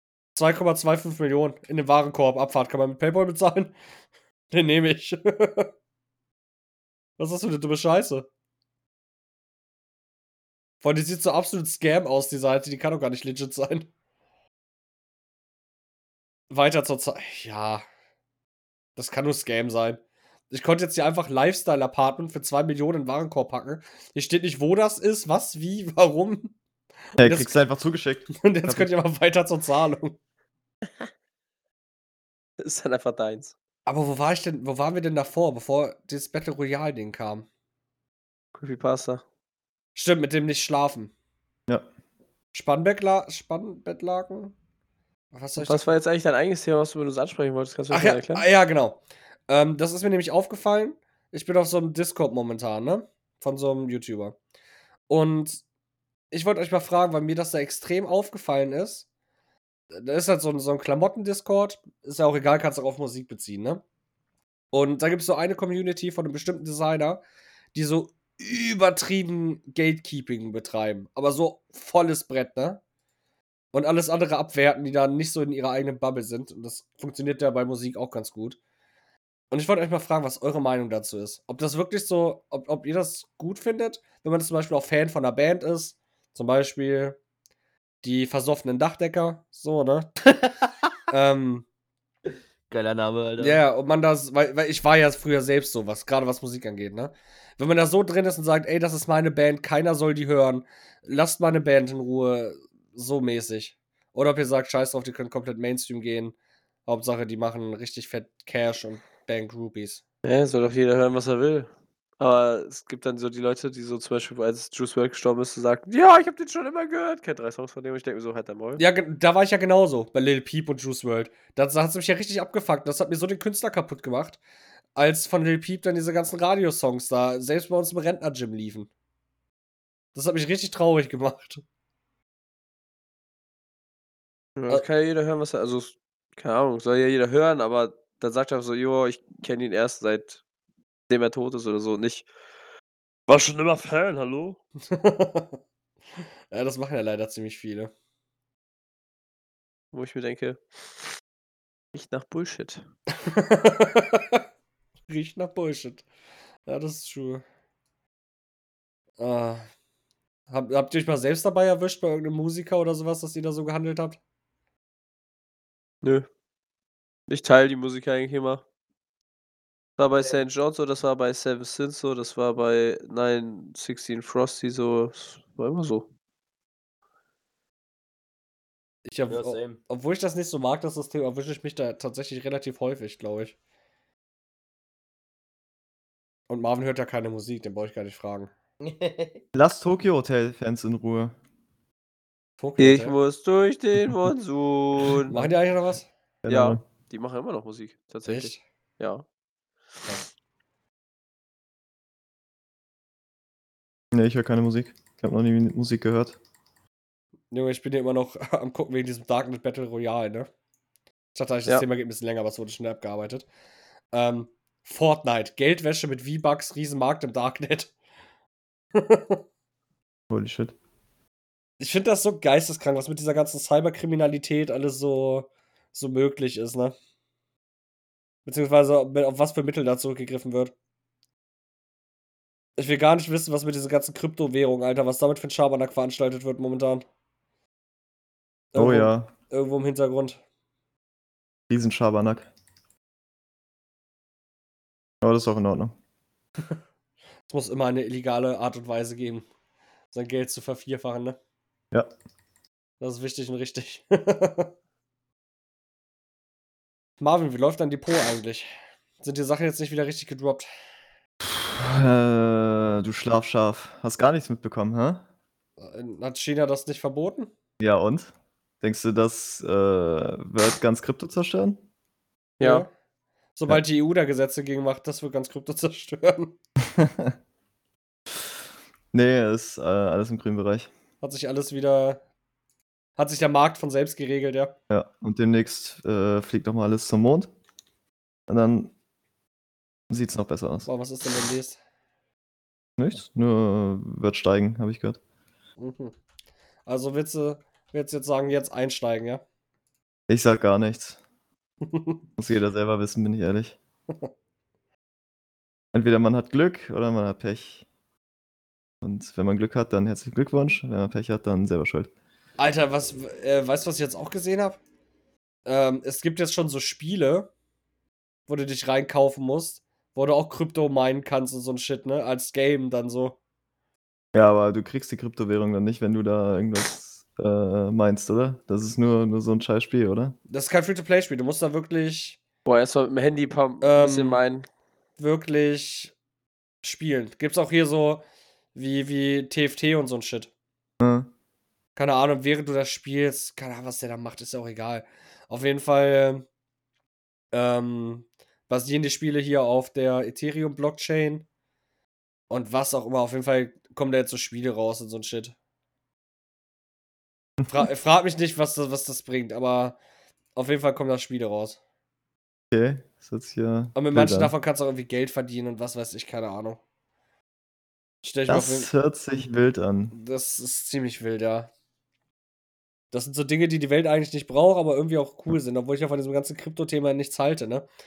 2,25 Millionen in den Warenkorb. Abfahrt kann man mit Paypal bezahlen. Den nehme ich. Was ist das für eine dumme Scheiße? Vor allem, die sieht so absolut Scam aus, die Seite. Die kann doch gar nicht legit sein. Weiter zur Zeit. Ja. Das kann nur Scam sein. Ich konnte jetzt hier einfach Lifestyle-Apartment für 2 Millionen in Warenkorb packen. Hier steht nicht, wo das ist, was, wie, warum. Hey, Das- kriegst du einfach zugeschickt. Und jetzt könnt ihr mal weiter zur Zahlung. Das ist dann einfach deins. Aber wo war ich denn, wo waren wir denn davor, bevor dieses Battle Royale-Ding kam? Creepypasta. Stimmt, mit dem nicht schlafen. Ja. Spannbettla Spannbettlaken? Was soll ich Was war jetzt eigentlich dein eigenes Thema, was du mit uns ansprechen wolltest? Kannst du das Ach mal ja, erklären? ah, ja, genau. Ähm, das ist mir nämlich aufgefallen. Ich bin auf so einem Discord momentan, ne? Von so einem YouTuber. Und ich wollte euch mal fragen, weil mir das da extrem aufgefallen ist. Da ist halt so ein, so ein Klamotten-Discord. Ist ja auch egal, kannst du auch auf Musik beziehen, ne? Und da gibt es so eine Community von einem bestimmten Designer, die so übertrieben Gatekeeping betreiben. Aber so volles Brett, ne? Und alles andere abwerten, die da nicht so in ihrer eigenen Bubble sind. Und das funktioniert ja bei Musik auch ganz gut. Und ich wollte euch mal fragen, was eure Meinung dazu ist. Ob das wirklich so, ob, ob ihr das gut findet, wenn man zum Beispiel auch Fan von einer Band ist. Zum Beispiel die versoffenen Dachdecker, so, ne? ähm, Geiler Name, Alter. ja, und man das, weil, weil ich war ja früher selbst sowas, gerade was Musik angeht, ne? Wenn man da so drin ist und sagt, ey, das ist meine Band, keiner soll die hören, lasst meine Band in Ruhe, so mäßig. Oder ob ihr sagt, scheiß drauf, die können komplett Mainstream gehen. Hauptsache, die machen richtig fett Cash und Bang Groupies. Ja, soll doch jeder hören, was er will. Aber es gibt dann so die Leute, die so zum Beispiel, als Juice WRLD gestorben ist, so sagen, ja, ich hab den schon immer gehört. Kennt drei Songs von dem ich denke mir so, halt dein Maul. Ja, da war ich ja genauso, bei Lil Peep und Juice World. Da hat es mich ja richtig abgefuckt. Das hat mir so den Künstler kaputt gemacht, als von Lil Peep dann diese ganzen Radiosongs da selbst bei uns im Rentner-Gym liefen. Das hat mich richtig traurig gemacht. Ja, das Äh kann ja jeder hören, was er also, keine Ahnung, soll ja jeder hören, aber dann sagt er so: „Jo, ich kenne ihn erst seitdem er tot ist“ oder so, nicht: „War schon immer Fan, hallo?“ Ja, das machen ja leider ziemlich viele. Wo ich mir denke: „Riecht nach Bullshit.“ Riecht nach Bullshit. Ja, das ist true. Ah. Habt habt ihr euch mal selbst dabei erwischt bei irgend 'nem Musiker oder so was, dass ihr da so gehandelt habt? Nö. Ich teile die Musik eigentlich immer. War bei. St. John so, das war bei Seven Sins so, das war bei 916 Frosty so, das war immer so. Ich habe Ja, same. obwohl ich das nicht so mag, das System, erwische ich mich da tatsächlich relativ häufig, glaube ich. Und Marvin hört ja keine Musik, den brauche ich gar nicht fragen. Lasst Tokyo Hotel Fans in Ruhe. Tokyo Ich Hotel? muss durch den Monsun. Machen die eigentlich noch was? Ja, Ahnung. die machen immer noch Musik, tatsächlich. Echt? Ja. Krass. Ne, ich höre keine Musik. Ich habe noch nie Musik gehört. Junge, ich bin ja immer noch am gucken wegen diesem Darknet Battle Royale, ne? Ich dachte eigentlich, das Ja. Thema geht 'n bisschen länger, aber es wurde schnell abgearbeitet. Ähm, Fortnite, Geldwäsche mit V-Bucks, Riesenmarkt im Darknet. Holy shit. Ich finde das so geisteskrank, was mit dieser ganzen Cyberkriminalität alles so so möglich ist, ne? Beziehungsweise auf was für Mittel da zurückgegriffen wird. Ich will gar nicht wissen, was mit diesen ganzen Kryptowährungen, Alter, was damit für 'n Schabernack veranstaltet wird momentan. Oh Irgendwo ja. irgendwo im Hintergrund. Riesen-Schabernack. Aber das ist auch in Ordnung. Es muss immer eine illegale Art und Weise geben, sein Geld zu vervierfachen, ne? Ja. Das ist wichtig und richtig. Marvin, wie läuft dein Depot eigentlich? Sind die Sachen jetzt nicht wieder richtig gedroppt? Äh, du Schlafschaf. Hast gar nichts mitbekommen, hä? Äh, hat China das nicht verboten? Ja und? Denkst du, das, äh, wird ganz Krypto zerstören? Ja. Ja. Sobald die EU da Gesetze gegen macht, das wird ganz Krypto zerstören. Ne, ist, äh, alles im grünen Bereich. Hat sich alles wieder hat sich der Markt von selbst geregelt, ja. Ja, und demnächst, äh, fliegt noch mal alles zum Mond. Und dann sieht's noch besser aus. Boah, was ist denn demnächst? Nichts, nur wird steigen, habe ich gehört. Mhm. Also willst du willst jetzt sagen, jetzt einsteigen, ja? Ich sage gar nichts. Muss jeder selber wissen, bin ich ehrlich. Entweder man hat Glück oder man hat Pech. Und wenn man Glück hat, dann herzlichen Glückwunsch. Wenn man Pech hat, dann selber schuld. Alter, was äh, weißt du, was ich jetzt auch gesehen habe? Ähm, es gibt jetzt schon so Spiele, wo du dich reinkaufen musst, wo du auch Krypto meinen kannst und so 'n Shit, ne, als Game dann so. Ja, aber du kriegst die Kryptowährung dann nicht, wenn du da irgendwas, äh, meinst, oder? Das ist nur nur so 'n Scheiß-Spiel, oder? Das ist kein Free-to-Play-Spiel. Du musst da wirklich Boah, erst mal mit'm Handy paar bisschen ähm, meinen. wirklich spielen. Gibt's auch hier so wie wie TFT und so 'n Shit. Mhm. Keine Ahnung, während du das spielst keine Ahnung, was der da macht, ist ja auch egal. Auf jeden Fall, ähm, basieren die Spiele hier auf der Ethereum-Blockchain. Und was auch immer, auf jeden Fall kommen da jetzt so Spiele raus und so 'n Shit. Fra frage mich nicht, was das was das bringt, aber auf jeden Fall kommen da Spiele raus. Okay, das hört sich ja Und mit manchen an. davon kannst du auch irgendwie Geld verdienen und was weiß ich, keine Ahnung. Ich Das hört sich wild an. Das ist ziemlich wild, ja. Das sind so Dinge, die die Welt eigentlich nicht braucht, aber irgendwie auch cool sind, obwohl ich ja von diesem ganzen Krypto-Thema nichts halte, ne?